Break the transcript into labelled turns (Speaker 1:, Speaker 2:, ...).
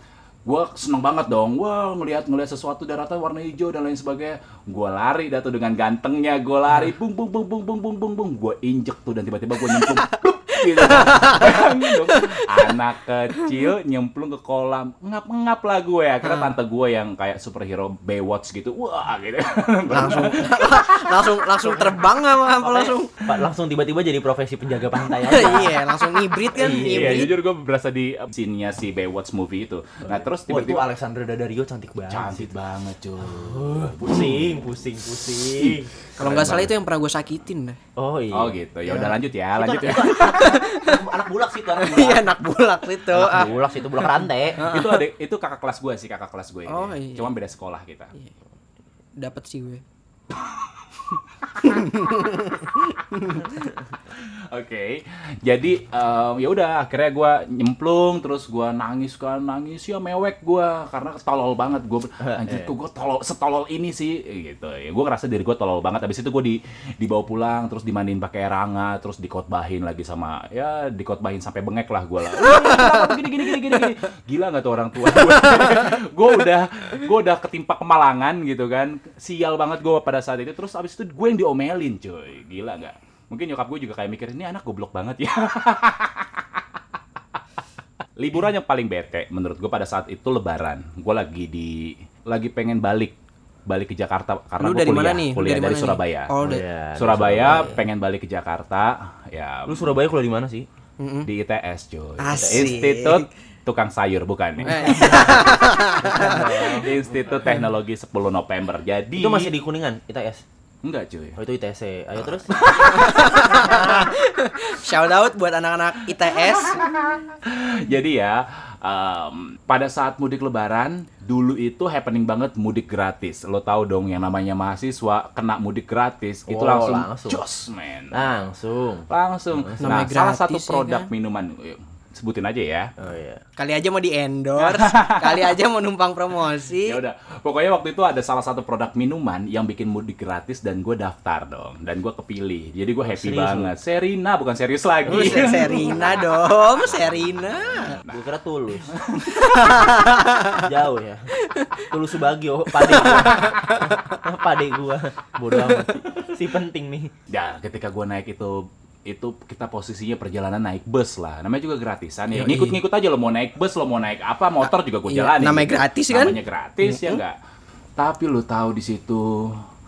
Speaker 1: Gue seneng banget dong, wah ngelihat ngelihat sesuatu daratan warna hijau dan lain sebagainya. Gue lari dah tuh dengan gantengnya, gue lari, bung bung bung bung bung bung bung bung, gue injek tuh dan tiba-tiba gue nyemplung, Plup, gitu. Bayangin dong, gitu. anak kecil nyemplung ke kolam, ngap ngap lah gue. Akhirnya tante gue yang kayak superhero Baywatch gitu, wah gitu.
Speaker 2: Langsung langsung langsung terbang apa apa
Speaker 1: Iya.
Speaker 3: Makanya,
Speaker 2: langsung.
Speaker 3: Pak, langsung tiba-tiba jadi profesi penjaga pantai aja.
Speaker 2: Iya, langsung ngibrit kan,
Speaker 1: Iya,
Speaker 2: ngibrit.
Speaker 1: jujur gue berasa di scene-nya si Baywatch movie itu. Nah, terus
Speaker 3: Wah, Oh, itu
Speaker 1: tiba-tiba
Speaker 3: Alexandra Daddario cantik banget.
Speaker 1: cantik banget, cuy.
Speaker 3: Pusing, pusing, pusing.
Speaker 2: Kalau nggak salah itu yang pernah gue sakitin dah.
Speaker 3: Oh iya.
Speaker 1: Oh, gitu. Ya udah lanjut ya,
Speaker 3: Itu
Speaker 1: lanjut ya.
Speaker 3: anak, itu anak, anak bulak sih itu anak bulak.
Speaker 2: Iya, anak bulak itu.
Speaker 3: anak
Speaker 2: Ah,
Speaker 3: bulak sih itu bulak rantai.
Speaker 1: itu ada itu kakak kelas gue sih, kakak kelas gue.
Speaker 2: Oh, iya.
Speaker 1: Cuma beda sekolah kita.
Speaker 2: Dapat sih gue.
Speaker 1: Oke. Jadi em, ya udah akhirnya gua nyemplung terus gua nangis kan nangis ya mewek gua karena tolol banget gua ber- anjir kok gua tolol setolol ini sih gitu. Ya gua ngerasa diri gua tolol banget habis itu gua di dibawa pulang terus dimandiin pakai air hangat terus dikotbahin lagi sama ya dikotbahin sampai bengek lah gua lah. "Eh, kenapa tuh Gini gini gini gini gini. Gila nggak tuh orang tua gua. gua udah gua udah ketimpa kemalangan gitu kan. Sial banget gua pada saat itu terus habis itu gue yang diomelin cuy. Gila nggak? Mungkin nyokap gue juga kayak mikir, ini anak goblok banget ya. Liburan yang paling bete menurut gue pada saat itu lebaran. Gue lagi di lagi pengen balik balik ke Jakarta karena
Speaker 2: Lu
Speaker 1: gue
Speaker 2: dari
Speaker 1: kuliah,
Speaker 2: mana nih? Lu
Speaker 1: kuliah
Speaker 2: dari
Speaker 1: dari,
Speaker 2: mana nih?
Speaker 1: Surabaya.
Speaker 2: Oh, dari-
Speaker 3: Iya, di
Speaker 1: Surabaya pengen balik ke Jakarta ya
Speaker 3: Lu Surabaya kuliah di mana sih?
Speaker 1: di ITS cuy.
Speaker 2: Asik.
Speaker 1: Institut Tukang Sayur bukan ya? nih.
Speaker 2: Eh, ya.
Speaker 1: Institut Teknologi 10 November. Jadi
Speaker 3: Itu masih di Kuningan, ITS.
Speaker 1: Enggak cuy.
Speaker 3: Oh itu ITC. Ayo terus.
Speaker 2: Shout out buat anak-anak ITS.
Speaker 1: Jadi ya, em, pada saat mudik lebaran, dulu itu happening banget mudik gratis. Lo tahu dong yang namanya mahasiswa kena mudik gratis, itu
Speaker 3: Oh,
Speaker 1: langsung,
Speaker 3: langsung.
Speaker 1: jos men.
Speaker 3: Langsung.
Speaker 1: Langsung. Nah,
Speaker 2: Namanya
Speaker 1: salah
Speaker 2: gratis
Speaker 1: satu
Speaker 2: ya
Speaker 1: produk
Speaker 2: kan?
Speaker 1: minuman eh, sebutin aja ya.
Speaker 3: Oh iya.
Speaker 2: Kali aja mau di endorse, kali aja mau numpang promosi.
Speaker 1: Ya udah, pokoknya waktu itu ada salah satu produk minuman yang bikin mudik gratis dan gue daftar dong, dan gue kepilih. Jadi gue happy
Speaker 3: Serius lu?
Speaker 1: banget. Serina bukan serius lagi.
Speaker 2: Lu se- Serina dong, Serina.
Speaker 3: Gue kira tulus. Jauh ya. Tulus Subagio, pade gua. pade gua. Bodoh amat. Si penting nih.
Speaker 1: Ya, ketika gue naik itu itu kita posisinya perjalanan naik bus lah. Namanya juga gratisan ya.
Speaker 2: Yoi.
Speaker 1: Ngikut-ngikut aja lo mau naik bus, lo mau naik apa, motor juga
Speaker 2: Iya,
Speaker 1: gue jalanin.
Speaker 2: namanya gratis kan?
Speaker 1: Namanya gratis ya enggak. Tapi lo tahu di situ